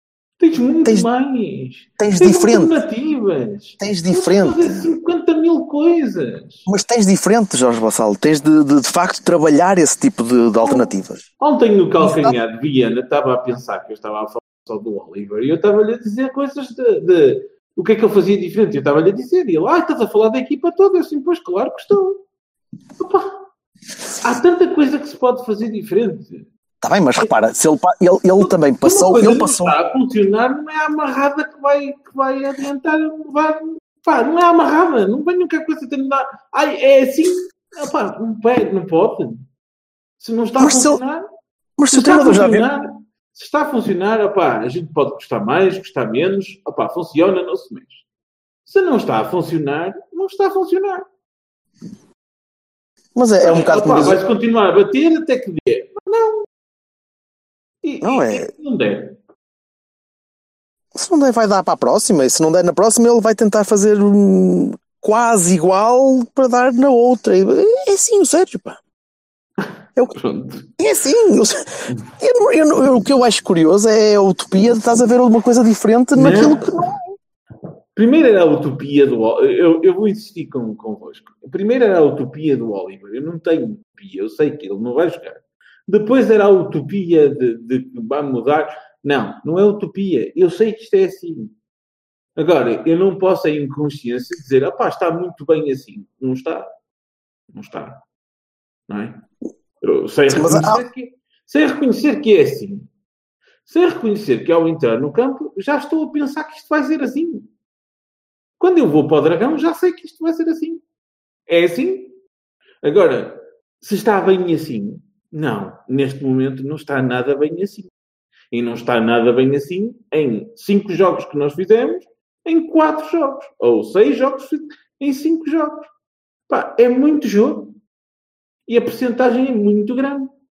Tens muito Tens- mais. Tens Tens diferente. alternativas. Tens diferente. Fazer 50 mil coisas. Mas tens diferente, Jorge Bassalo. Tens de, de, de facto trabalhar esse tipo de, de alternativas. Ontem no calcanhar de Viana estava a pensar que eu estava a falar só do Oliver e eu estava-lhe a dizer coisas de, de- o que é que ele fazia diferente. Eu estava-lhe a dizer, e ele, ah, estás a falar da equipa toda. Eu assim, pois claro que estou. Opa, há tanta coisa que se pode fazer diferente. Está bem, mas repara, se ele, ele, ele também Uma passou, coisa ele passou. está a funcionar, não é a amarrada que vai, que vai adiantar. Vai, pá, não é amarrada. Não venham com a coisa de andar. Ai, é assim. Ah, pá, não, pode, não pode. Se não está Mas a se funcionar. Mas se Se o está a funcionar, se está a funcionar, opá, a gente pode gostar mais, gostar menos, opá, funciona, não se mexe. Se não está a funcionar, não está a funcionar. Mas é, é um bocado como Opá, vai-se continuar a bater até que der. Mas não. E, Não e- é. não der. Se não der, vai dar para a próxima. E se não der na próxima, ele vai tentar fazer um quase igual para dar na outra. É assim, o Sérgio, pá. Pronto. É assim. eu- eu eu eu- o que eu acho curioso é a utopia de estás a ver alguma coisa diferente naquilo Não. que não. Primeiro era a utopia do Oliver. Eu, eu vou insistir com, convosco. Primeiro era a utopia do Oliver. Eu não tenho utopia, eu sei que ele não vai jogar. Depois era a utopia de, de que vai mudar. Não, não é utopia. Eu sei que isto é assim. Agora, eu não posso, em consciência, dizer, opá, está muito bem assim. Não está. Não está. Não é? Eu mas reconhecer, que, sei reconhecer que é assim. Sem reconhecer que ao entrar no campo, já estou a pensar que isto vai ser assim. Quando eu vou para o Dragão, já sei que isto vai ser assim. É assim. Agora, se está bem assim, não. Neste momento não está nada bem assim. E não está nada bem assim em cinco jogos que nós fizemos, em quatro jogos. Ou seis jogos em cinco jogos. Pá, é muito jogo. E a percentagem é muito grande.